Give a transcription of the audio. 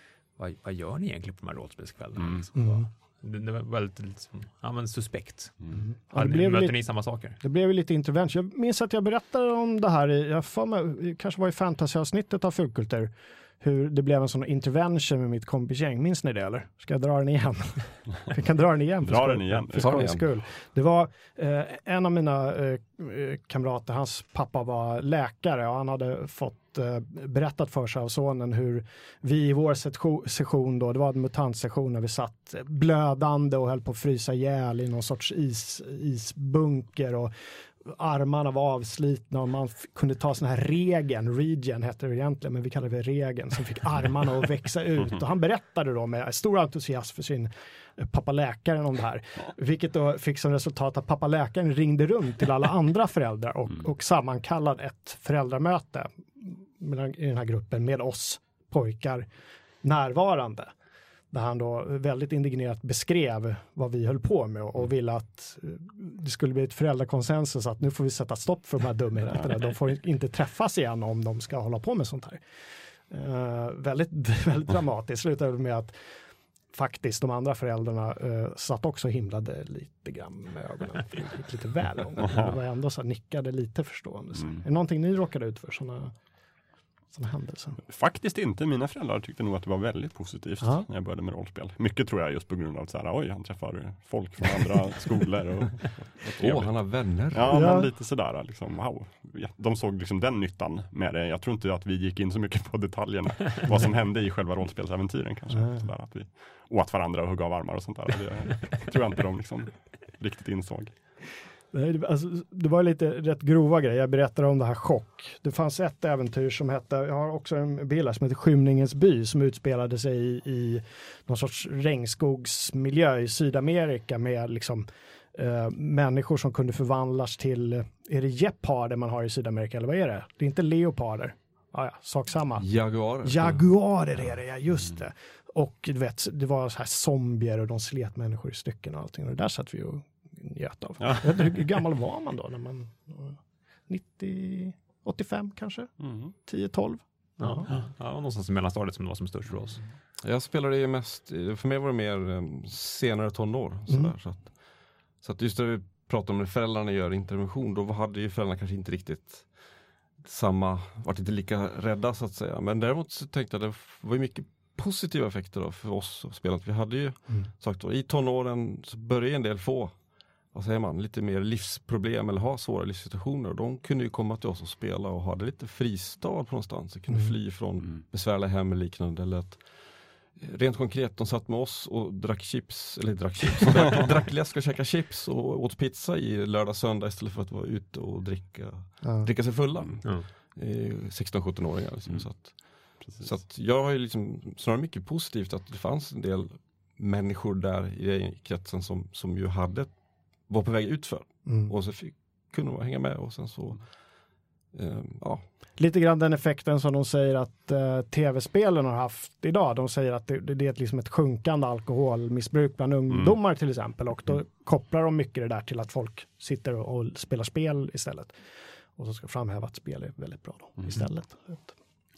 vad, vad gör ni egentligen på de här rollspelskvällarna? Mm. Liksom, Mm. det, det var väldigt liksom, ja, men suspekt. Mm. Ja, det, Hade ni- blev Möter lite, ni samma saker? det blev ju lite intervention. Jag minns att jag berättade om det här i, jag mig, kanske var i fantasyavsnittet av Fulkultur, hur det blev en sån intervention med mitt kompisgäng. Minns ni det eller? Ska jag dra den igen? Vi kan dra den igen. Dra den igen. För skojs skull. Det var eh, en av mina eh, eh, kamrater, hans pappa var läkare och han hade fått eh, berättat för sig av sonen hur vi i vår session då, det var en mutantsession när vi satt blödande och höll på att frysa ihjäl i någon sorts is, isbunker och armarna var avslitna och man kunde ta sån här regen, regen hette det egentligen, men vi kallar det regen, som fick armarna att växa ut. Och han berättade då med stor entusiasm för sin eh, pappa läkaren om det här. Vilket då fick som resultat att pappa läkaren ringde runt till alla andra föräldrar och, och sammankallade ett föräldramöte i den här gruppen med oss pojkar närvarande. Där han då väldigt indignerat beskrev vad vi höll på med och, och ville att eh, det skulle bli ett föräldrakonsensus att nu får vi sätta stopp för de här dumheterna. De får inte träffas igen om de ska hålla på med sånt här. Eh, väldigt, väldigt dramatiskt. Slutade med att faktiskt de andra föräldrarna uh, satt också och himlade lite grann med ögonen. För det gick lite väl långt. Men det var ändå så nickade lite förstående. Mm. Är det någonting ni råkade ut för? Sådana såna händelser? Faktiskt inte. Mina föräldrar tyckte nog att det var väldigt positivt Ja. när jag började med rollspel. Mycket tror jag just på grund av att så här, oj, han träffar folk från andra skolor. Och, och Åh, han har vänner. Ja, Ja. men lite sådär liksom, wow. De såg liksom den nyttan med det. Jag tror inte att vi gick in så mycket på detaljerna. vad som hände i själva rollspelsäventyren kanske. Nej. Sådär, att vi åt varandra och högg av armar och sånt där. Det tror jag inte de liksom riktigt insåg. Alltså, det var lite rätt grova grejer. Jag berättade om det här chock. Det fanns ett äventyr som hette, jag har också en bild här, som heter Skymningens by som utspelade sig i, i någon sorts regnskogsmiljö i Sydamerika med liksom eh, människor som kunde förvandlas till, är det geparder man har i Sydamerika eller vad är det? Det är inte leoparder. Ah, ja, sak samma. Jaguarer. Jaguarer är det, ja just det. Och du vet, det var så här zombier och de slet människor i stycken och allting. Och det där satt vi och njöt av. Ja. Hur gammal var man då? När man, 90, 85 kanske? Mm. 10, 12? Ja, ja. ja, någonstans i mellanstadiet som det var som störst för oss. Jag spelade ju mest, för mig var det mer eh, senare tonår. Sådär, Mm. så, att, så att just det vi pratade om när föräldrarna gör intervention, då hade ju föräldrarna kanske inte riktigt samma, vart inte lika rädda så att säga. Men däremot så tänkte jag att det var ju mycket positiva effekter då för oss och spelat. Vi hade ju Mm. sagt då, i tonåren så började en del få vad säger man, lite mer livsproblem eller ha svåra livssituationer. Och de kunde ju komma till oss och spela och hade lite fristad på någonstans. De kunde Mm. fly från Mm. besvärliga hem eller liknande. Eller att, rent konkret, de satt med oss och drack chips, eller drack chips, drack, drack läsk och käkade chips och åt pizza i lördag söndag istället för att vara ute och dricka, Ja. dricka sig fulla. Ja. Eh, 16-17-åringar. Liksom, Mm. så att, Precis. så att jag har ju liksom snarare mycket positivt att det fanns en del människor där i den kretsen som, som ju hade, var på väg utför. Mm. Och så fick, kunde man hänga med och sen så, eh, ja. Lite grann den effekten som de säger att eh, tv-spelen har haft idag. De säger att det, det är liksom ett sjunkande alkoholmissbruk bland ungdomar till exempel. Och då kopplar de mycket det där till att folk sitter och, och spelar spel istället. Och så ska framhäva att spel är väldigt bra då Mm. istället.